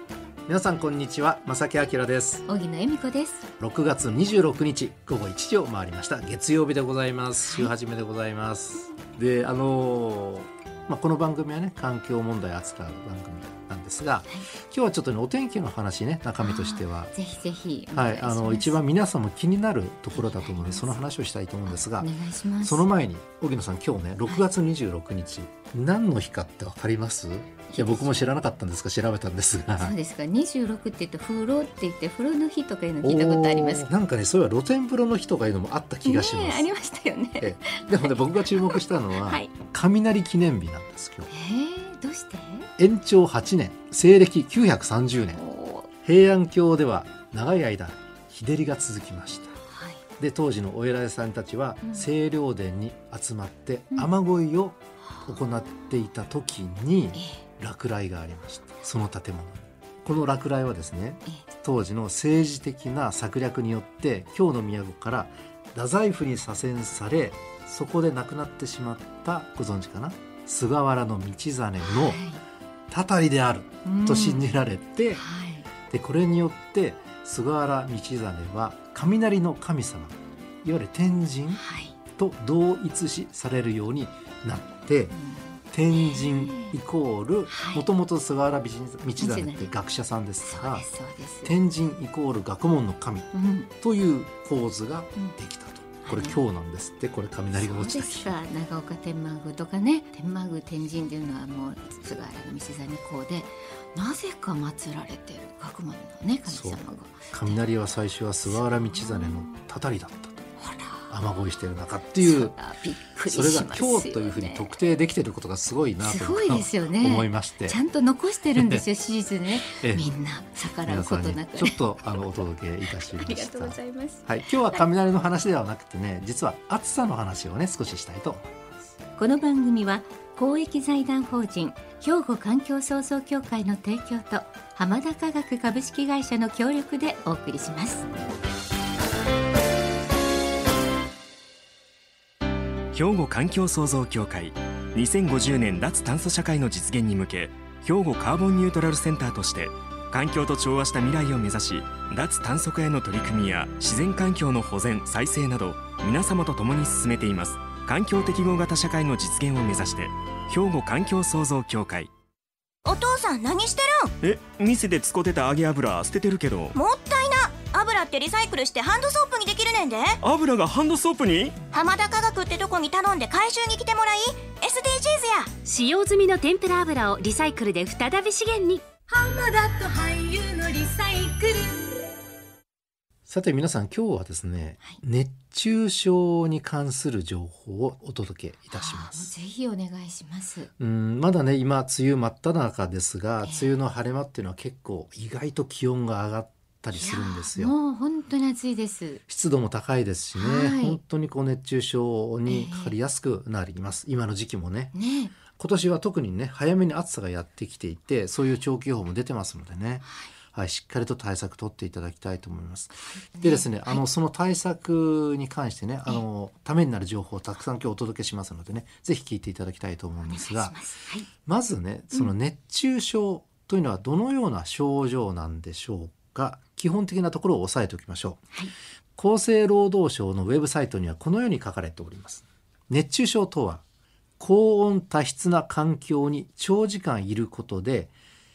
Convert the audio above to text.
皆さんこんにちは正木明です荻野恵美子です6月26日午後1時を回りました月曜日でございます週始めでございます、であのーまあ、この番組はね環境問題を扱う番組なんですが、今日はちょっとねお天気の話ね中身としてはぜひぜひおは願いいしまあすの一番皆さんも気になるところだと思うので気になりますその話をしたいと思うんですおが願いしますその前に荻野さん今日ね6月26日、何の日かってわかりますいや僕も知らなかったんですが調べたんですがそうですか26って言うと風呂って言って風呂の日とかいうの聞いたことありますおーなんかねそういえば露天風呂の日とかいうのもあった気がしねまえす、ありましたよねえでもね僕が注目したのは、はい雷記念日なんです今えー、どうして日延長8年西暦930年おー平安京では長い間日照りが続きましたはいで当時のお偉いさんたちはうん清涼殿に集まってうん雨乞いを行っていた時にえ落雷がありましたその建物にこの落雷はですねえ当時の政治的な策略によって京の都から太宰府に左遷されそこで亡くなってしまったご存知かな菅原道真のたたりであるはいと信じられて、うんはいでこれによって菅原道真は雷の神様いわゆる天神はいと同一視されるようになってうん天神イコールはいもともと菅原道真って学者さんですそうがですそうです天神イコール学問の神うんという構図ができたと、うんこれ今日なんですってこれ雷が落ちたそう日ですか長岡天満宮とかね天満宮天神というのはもう菅原道真公でなぜか祀られてる学問のね神様が雷は最初は菅原道真のたたりだったほらと雨乞いしてる中っていうそらびっくりしそますれよ、が今ね、日というふうに特定できてることがすごいなとす僕ごはいですよね思いましてちゃんと残してるんですよ史実にね ええみんな逆ら皆うこさんとになくちょねっとあのお届けいたしまありがしとたうございますはい、今日は雷の話ではなくてね実は暑さの話をね少ししたいと思いますこの番組は公益財団法人兵庫環境創造協会の提供と浜田科学株式会社の協力でお送りします兵庫環境創造協会2050年脱炭素社会の実現に向け兵庫カーボンニュートラルセンターとして環境と調和した未来を目指し脱炭素化への取り組みや自然環境の保全再生など皆様と共に進めています環境適合型社会の実現を目指して兵庫環境創造協会お父さん何してるえ店で使ってた揚げ油捨ててるけどんもったいな油ってリサイクルしてハンドソープにできるねんで油がハンドソープに浜田科学ってとこに頼んで回収に来てもらい SDGs や使用済みの天ぷら油をリサイクルで再び資源にさて皆さん今日はですね、はい熱中症に関する情報をお届けいたしますあもうぜひお願いしますうんまだね今梅雨真っ只中ですがええ梅雨の晴れ間っていうのは結構意外と気温が上がったりするんですいやよもう本当に暑いです。湿度も高いですしね、はい本当にこう熱中症にかかりやすくなります、今の時期もねね今年は特にね早めに暑さがやってきていてそういう長期予報も出てますのでね、はい、しっかりと対策取っていただきたいと思います。でですね、あのその対策に関してねあのためになる情報をたくさん今日お届けしますのでねぜひ聞いていただきたいと思うんですえ、がします。はい。まずねその熱中症というのはどのような症状なんでしょうか基本的なところを押さえておきましょう、はい厚生労働省のウェブサイトにはこのように書かれております熱中症とは高温多湿な環境に長時間いることで